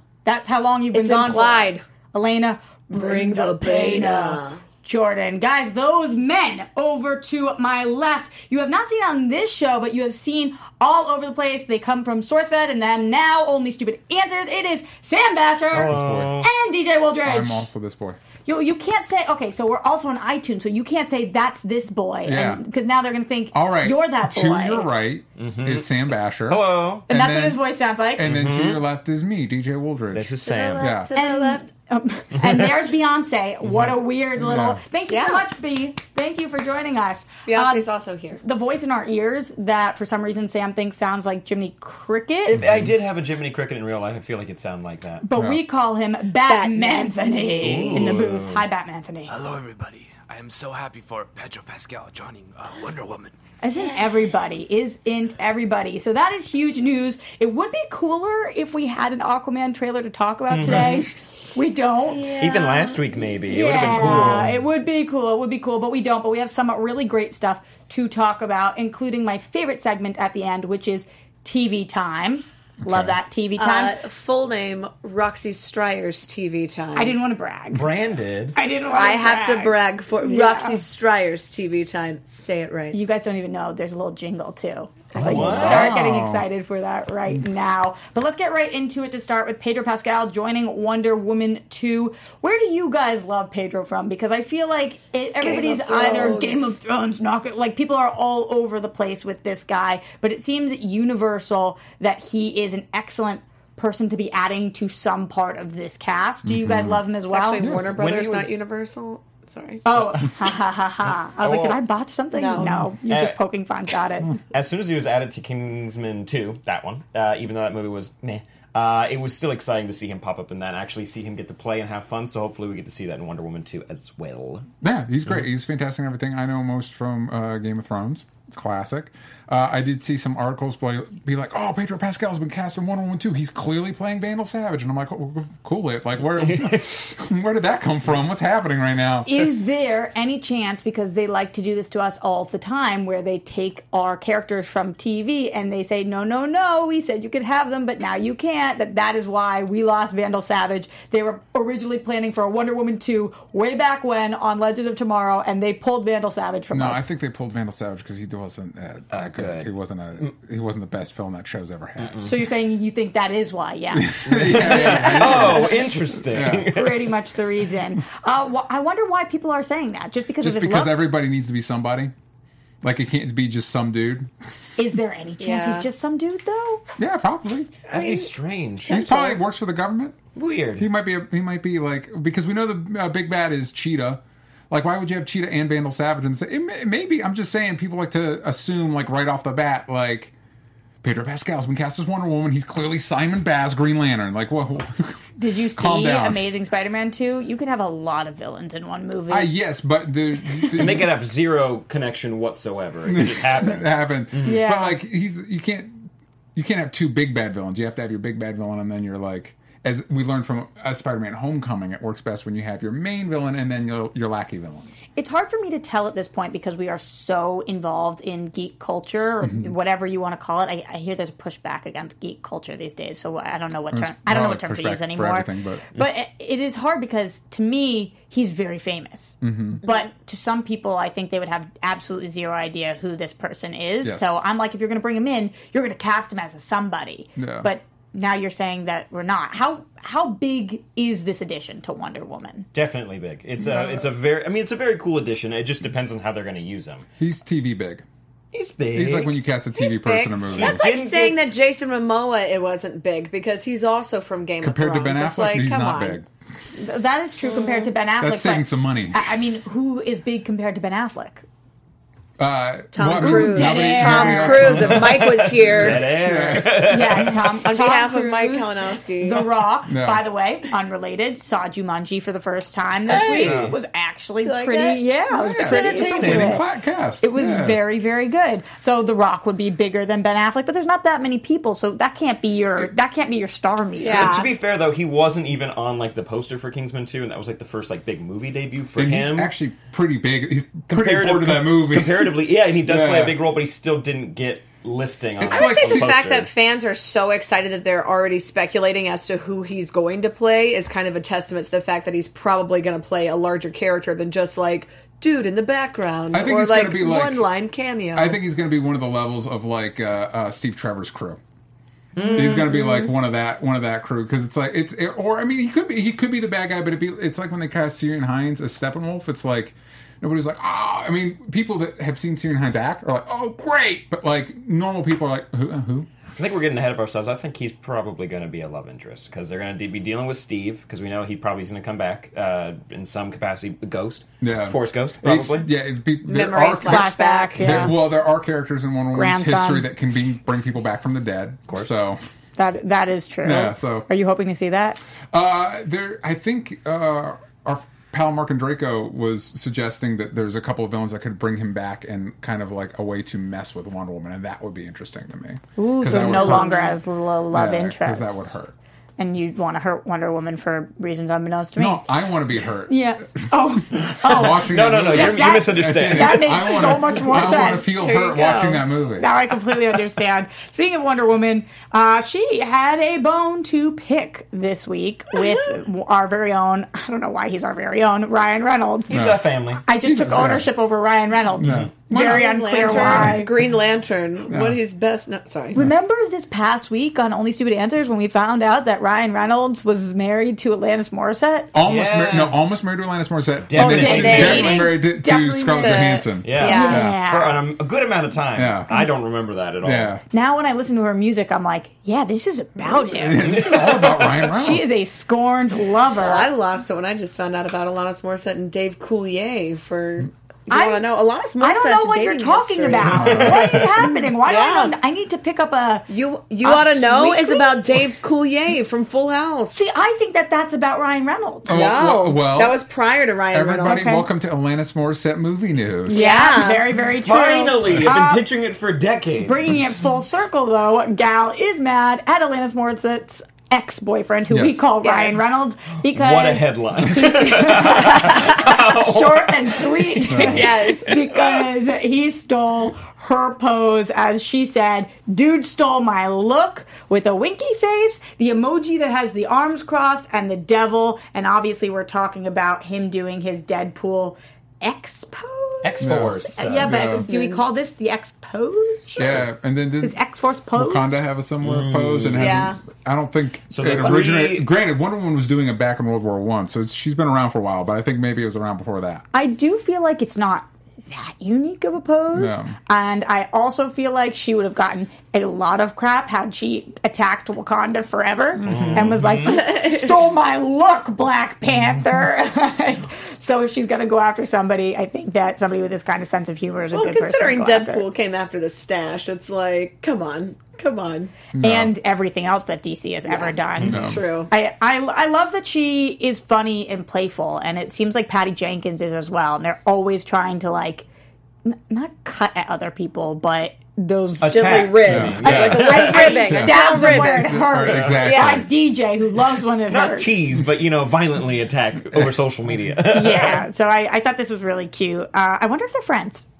That's how long you've been it's gone implied. for. Elena, bring the pain up. Jordan, guys, those men over to my left, you have not seen on this show, but you have seen all over the place. They come from SourceFed and then now only stupid answers. It is Sam Basher Hello. and DJ Wildridge. Oh, I'm also this boy. you, you can't say okay. So we're also on iTunes, so you can't say that's this boy, Yeah. because now they're gonna think All right. you're that boy. To your right is Sam Basher. Mm-hmm. Hello. Mm-hmm. and, that's then- what his voice sounds like. And then to your left is me, DJ Wooldridge. This is Sam. yeah. and uh, um, and there's Beyonce. What a weird little. Yeah. Thank you Yeah. so much, B. Thank you for joining us. Beyonce's Uh, also here. the voice in our ears that for some reason Sam thinks sounds like Jimmy Cricket, I did have a Jiminy Cricket in real life. I feel like it sounded like that. but we call him Batmanthony in the booth. Hi, Batmanthony. Hello, everybody. I am so happy for Pedro Pascal joining uh, Wonder Woman. Isn't everybody? Isn't everybody? So that is huge news. It would be cooler if we had an Aquaman trailer to talk about today. We don't. Even last week, maybe it would have been cool. Yeah, it would be cool. It would be cool, but we don't. But we have some really great stuff to talk about, including my favorite segment at the end, which is TV time. Love that TV time. Uh, full name Roxy Strier's TV time. I didn't want to brag. Branded. I didn't. Want I have to brag for Roxy Strier's TV time. Say it right. You guys don't even know. There's a little jingle too. So you wow. start getting excited for that right now. But let's get right into it to start with Pedro Pascal joining Wonder Woman 2. Where do you guys love Pedro from? Because I feel like it, everybody's either Thrones. Game of Thrones, knock it. Like people are all over the place with this guy. But it seems universal that he is an excellent person to be adding to some part of this cast. Do you guys love him as well? Actually, Warner When Brothers, he was- not Universal. Sorry. Oh, ha ha ha ha! I was like, did I botch something? No, No. you're just Eh. poking fun. Got it. As soon as he was added to Kingsman 2, that one, uh, even though that movie was meh, uh, it was still exciting to see him pop up in that and actually see him get to play and have fun. So hopefully we get to see that in Wonder Woman 2 as well. Yeah, he's Mm-hmm. great. He's fantastic in everything. I know most from uh, Game of Thrones, classic. Uh, I did see some articles play, be like, "Oh, Pedro Pascal's been cast in One One Two. He's clearly playing Vandal Savage," and I'm like, oh, "Cool it! Like, where where did that come from? What's happening right now?" is there any chance because they like to do this to us all the time where they take our characters from TV and they say no no no we said you could have them but now you can't that that is why we lost Vandal Savage they were originally planning for a Wonder Woman 2 way back when on Legend of Tomorrow and they pulled Vandal Savage from No, us I think they pulled Vandal Savage because he wasn't uh, that good. Oh, good. He wasn't a he wasn't the best film that show's ever had. so you're saying you think that is why yeah Oh, interesting. pretty much the reason uh, wh- I wonder why people are saying that just because Just of his because look? everybody needs to be somebody. Like it can't be just some dude. is there any chance Yeah. he's just some dude though Yeah, probably. That'd be strange. He probably works for the government. Weird. He might be. A, he might be like because we know the uh, big bad is Cheetah. Like, why would you have Cheetah and Vandal Savage? And say it may, maybe I'm just saying people like to assume like right off the bat like Pedro Pascal's been cast as Wonder Woman. He's clearly Simon Baz, Green Lantern. Like, whoa. Did you Calm see down. Amazing Spider-Man 2? You can have a lot of villains in one movie. I, yes, but the, And they could have zero connection whatsoever. It could just that happened. happened. Yeah. But like he's you can't you can't have two big bad villains. You have to have your big bad villain and then you're like as we learned from uh, Spider-Man Homecoming, it works best when you have your main villain and then your your lackey villains. it's hard for me to tell at this point because we are so involved in geek culture, or Mm-hmm. whatever you want to call it. I, I hear there's a pushback against geek culture these days, so I don't know what term. I don't know what term to probably use pushback for anymore. everything, but- it- it is hard because to me, he's very famous. Mm-hmm. But to some people, I think they would have absolutely zero idea who this person is. Yes. So I'm like, if you're going to bring him in, you're going to cast him as a somebody. Yeah. But now you're saying that we're not. How how big is this addition to Wonder Woman? Definitely big. It's a it's a very I mean it's a very cool addition. It just depends on how they're going to use him. He's TV big. He's big. He's like when you cast a TV person in a movie. That's like Didn't saying get- that Jason Momoa it wasn't big because he's also from Game Compared of to Thrones. Ben Affleck, It's like, he's come not on. big. That is true compared to Ben Affleck. That's saving but- some money. I, I mean, who is big compared to Ben Affleck? Uh, Tom well, I mean, Cruise. nobody- Tom nobody Tom else- Cruise. If Mike was here, Dead air. Yeah, Tom. on Tom behalf of Mike Cruise, Kalinowski. The Rock, Yeah. by the way, unrelated, saw Jumanji for the first time this week. It was actually like pretty. it? Yeah, it was Yeah, pretty it's a into winning it. cla- cast. It was Yeah. very, very good. So The Rock would be bigger than Ben Affleck, but there's not that many people, so that can't be your that can't be your star meter. Yeah. to be fair though, he wasn't even on like the poster for Kingsman 2 and that was like the first like big movie debut for And he's him. actually pretty big. He's pretty Comparative- important to that movie. Comparatively, yeah, and he does Yeah. play a big role, but he still didn't get listing on It's the like I'd say the poster. fact that fans are so excited that they're already speculating as to who he's going to play is kind of a testament to the fact that he's probably going to play a larger character than just like dude in the background I think or he's gonna like, be, like- one line cameo. Oh. I think he's going to be one of the levels of like uh, uh, Steve Trevor's crew. He's going to be like one of that one of that crew because it's like it's it, or I mean he could be he could be the bad guy, but it be it's like when they cast Syrian Hines as Steppenwolf. It's like nobody's like ah. I mean, people that have seen Syrian Hines act are like oh great, but like normal people are like who uh, who. I think we're getting ahead of ourselves. I think he's probably going to be a love interest because they're going to be dealing with Steve because we know he probably is going to come back uh, in some capacity. The Ghost, Yeah, Force Ghost, It's- probably. yeah, it, pe- there memory are flashback. there- Yeah, well, there are characters in Wonder Woman's Grandson. history that can be bring people back from the dead. So that that is true. Yeah, so- are you hoping to see that? Uh, there, I think uh, our pal Mark and Draco was suggesting that there's a couple of villains that could bring him back and kind of like a way to mess with Wonder Woman, and that would be interesting to me. Ooh, 'Cause so that would no hurt. longer as low love Yeah, 'cause interest. that would hurt. And you'd want to hurt Wonder Woman for reasons unbeknownst to me. No, I want to be hurt. Yeah. Oh. Watching No, that no, no, movie- you're, Yes, that- you misunderstand. That I makes wanna- so much more I want to sense. feel There you hurt watching go. that movie. now I completely understand. Speaking of Wonder Woman, uh, she had a bone to pick this week with our very own, I don't know why he's our very own, Ryan Reynolds. He's a family. I just He's took a- ownership over Ryan Reynolds. No. Very Why not? unclear Lantern, why. Green Lantern. What he's best? No, sorry. Remember this past week on Only Stupid Answers when we found out that Ryan Reynolds was married to Atlantis Morissette? Almost Yeah. married, no, almost married to Alanis Morissette. Definitely. And then Dating. definitely married to, to Definitely Scarlett to- Johansson. yeah. Yeah. For um, a good amount of time. Yeah. I don't remember that at all. yeah, Now when I listen to her music, I'm like, yeah, this is about him. this is all about Ryan Reynolds. She is a scorned lover. I lost it when I just found out about Alanis Morissette and Dave Coulier for. You I- want to know Alanis Morissette's I don't know what you're dating talking history. about. what is happening? Why do I Yeah. know? I need to pick up a. You you Us ought to know is Weekly? about Dave Coulier from Full House. See, I think that that's about Ryan Reynolds. Oh, No, well, well, that was prior to Ryan Everybody, Reynolds. Okay. welcome to Alanis Morissette movie news. Yeah. very, very true. Finally, I've been picturing it for decades. Bringing it full circle, though, Gal is mad at Alanis Morissette's ex-boyfriend, who we Yes. call Yes. Ryan Reynolds, because what a headline. short and sweet. Yes. because he stole her pose, as she said, dude stole my look with a winky face, the emoji that has the arms crossed, and the devil. And obviously, we're talking about him doing his Deadpool X pose. X Force. yeah, but Yeah. can we call this the X pose? Yeah, and then did His X Force Mm. pose? Wakanda have a similar pose? And hasn't, Yeah. I don't think So it the originated. three- Granted, Wonder Woman was doing it back in World War One, so it's, she's been around for a while. But I think maybe it was around before that. I do feel like it's not that unique of a pose. No. And I also feel like she would have gotten a lot of crap had she attacked Wakanda forever and was like, "You stole my look, Black Panther. Like, so if she's going to go after somebody, I think that somebody with this kind of sense of humor is a Well, good person. to considering go after. Deadpool came after the stash, it's like, come on, Come on. and everything else that DC has ever done. True. I, I, I love that she is funny and playful, and it seems like Patty Jenkins is as well. And they're always trying to like n- not cut at other people, but those Gently Attack. rib. Uh, Yeah. Like a light I ribbing. stab Down them where it ribbing. hurts. Exactly. Like DJ who loves when it Not hurts. tease, but you know, violently attack over social media. Yeah. So I, I thought this was really cute. Uh, I wonder if they're friends.